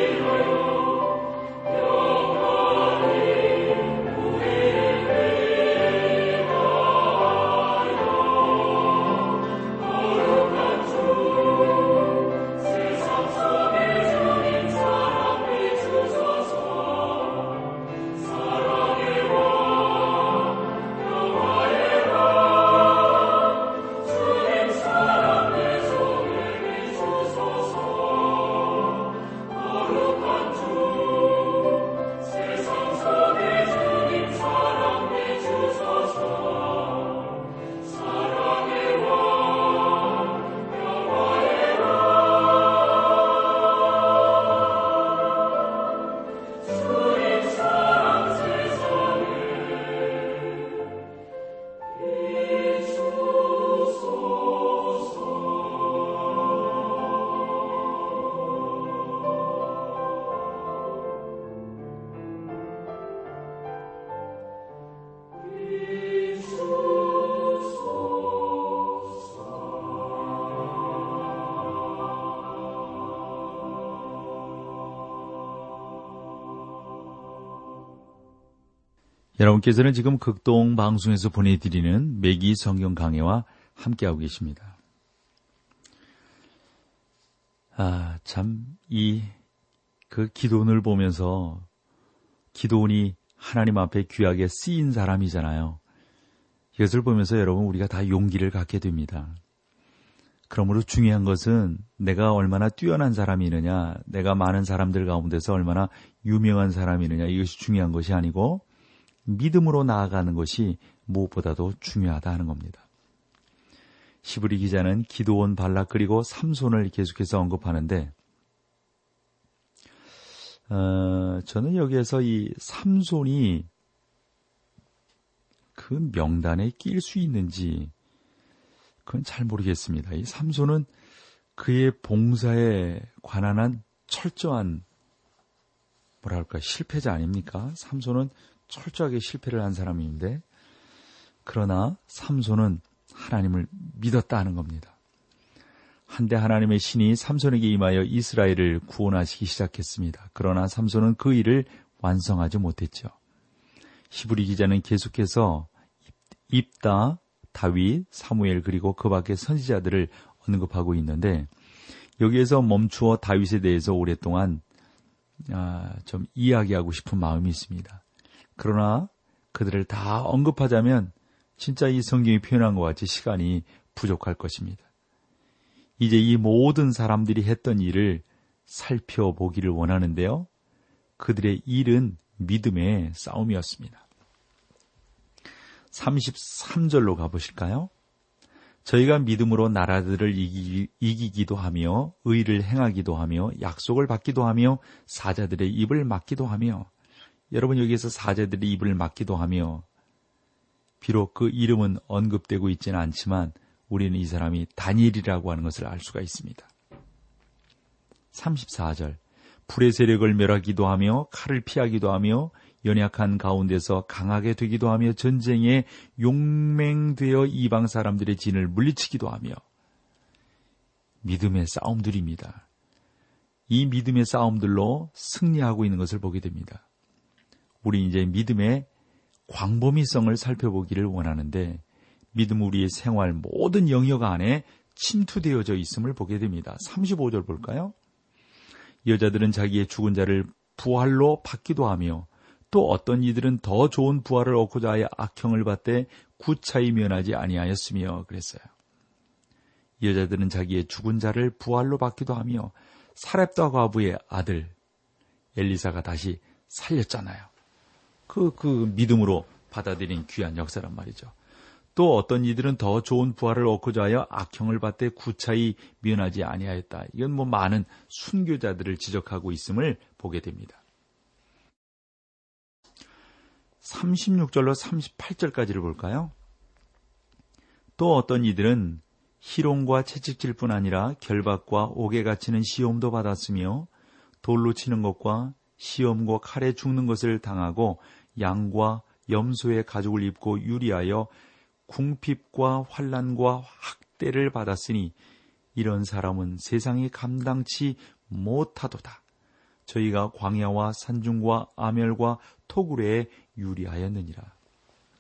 여러분께서는 지금 극동 방송에서 보내드리는 매기 성경 강해와 함께하고 계십니다. 아, 참, 이, 그 기도원을 보면서 기도원이 하나님 앞에 귀하게 쓰인 사람이잖아요. 이것을 보면서 여러분 우리가 다 용기를 갖게 됩니다. 그러므로 중요한 것은 내가 얼마나 뛰어난 사람이느냐, 내가 많은 사람들 가운데서 얼마나 유명한 사람이느냐, 이것이 중요한 것이 아니고 믿음으로 나아가는 것이 무엇보다도 중요하다 하는 겁니다. 시브리 기자는 기도원 발락 그리고 삼손을 계속해서 언급하는데 어, 저는 여기에서 이 삼손이 그 명단에 낄 수 있는지 그건 잘 모르겠습니다. 이 삼손은 그의 봉사에 관한 한 철저한 뭐랄까 실패자 아닙니까? 삼손은 철저하게 실패를 한 사람인데 그러나 삼손은 하나님을 믿었다 하는 겁니다. 한데 하나님의 신이 삼손에게 임하여 이스라엘을 구원하시기 시작했습니다. 그러나 삼손은 그 일을 완성하지 못했죠. 히브리 기자는 계속해서 입다, 다윗, 사무엘 그리고 그 밖의 선지자들을 언급하고 있는데 여기에서 멈추어 다윗에 대해서 오랫동안 아, 좀 이야기하고 싶은 마음이 있습니다. 그러나 그들을 다 언급하자면 진짜 이 성경이 표현한 것 같이 시간이 부족할 것입니다. 이제 이 모든 사람들이 했던 일을 살펴보기를 원하는데요. 그들의 일은 믿음의 싸움이었습니다. 33절로 가보실까요? 저희가 믿음으로 나라들을 이기, 기도 하며 의를 행하기도 하며 약속을 받기도 하며 사자들의 입을 막기도 하며 여러분 여기에서 사자들의 입을 막기도 하며 비록 그 이름은 언급되고 있지는 않지만 우리는 이 사람이 다니엘이라고 하는 것을 알 수가 있습니다. 34절 불의 세력을 멸하기도 하며 칼을 피하기도 하며 연약한 가운데서 강하게 되기도 하며 전쟁에 용맹되어 이방 사람들의 진을 물리치기도 하며 믿음의 싸움들입니다. 이 믿음의 싸움들로 승리하고 있는 것을 보게 됩니다. 우리 이제 믿음의 광범위성을 살펴보기를 원하는데 믿음 우리의 생활 모든 영역 안에 침투되어져 있음을 보게 됩니다. 35절 볼까요? 여자들은 자기의 죽은 자를 부활로 받기도 하며 또 어떤 이들은 더 좋은 부활을 얻고자 하여 악형을 받되 구차히 면하지 아니하였으며 그랬어요. 여자들은 자기의 죽은 자를 부활로 받기도 하며 사렙다 과부의 아들 엘리사가 다시 살렸잖아요. 그, 그 믿음으로 받아들인 귀한 역사란 말이죠. 또 어떤 이들은 더 좋은 부활을 얻고자 하여 악형을 받되 구차히 면하지 아니하였다. 이건 뭐 많은 순교자들을 지적하고 있음을 보게 됩니다. 36절로 38절까지를 볼까요? 또 어떤 이들은 희롱과 채찍질 뿐 아니라 결박과 옥에 갇히는 시험도 받았으며 돌로 치는 것과 시험과 칼에 죽는 것을 당하고 양과 염소의 가죽을 입고 유리하여 궁핍과 환란과 학대를 받았으니 이런 사람은 세상이 감당치 못하도다. 저희가 광야와 산중과 아멸과 토굴에 유리하였느니라.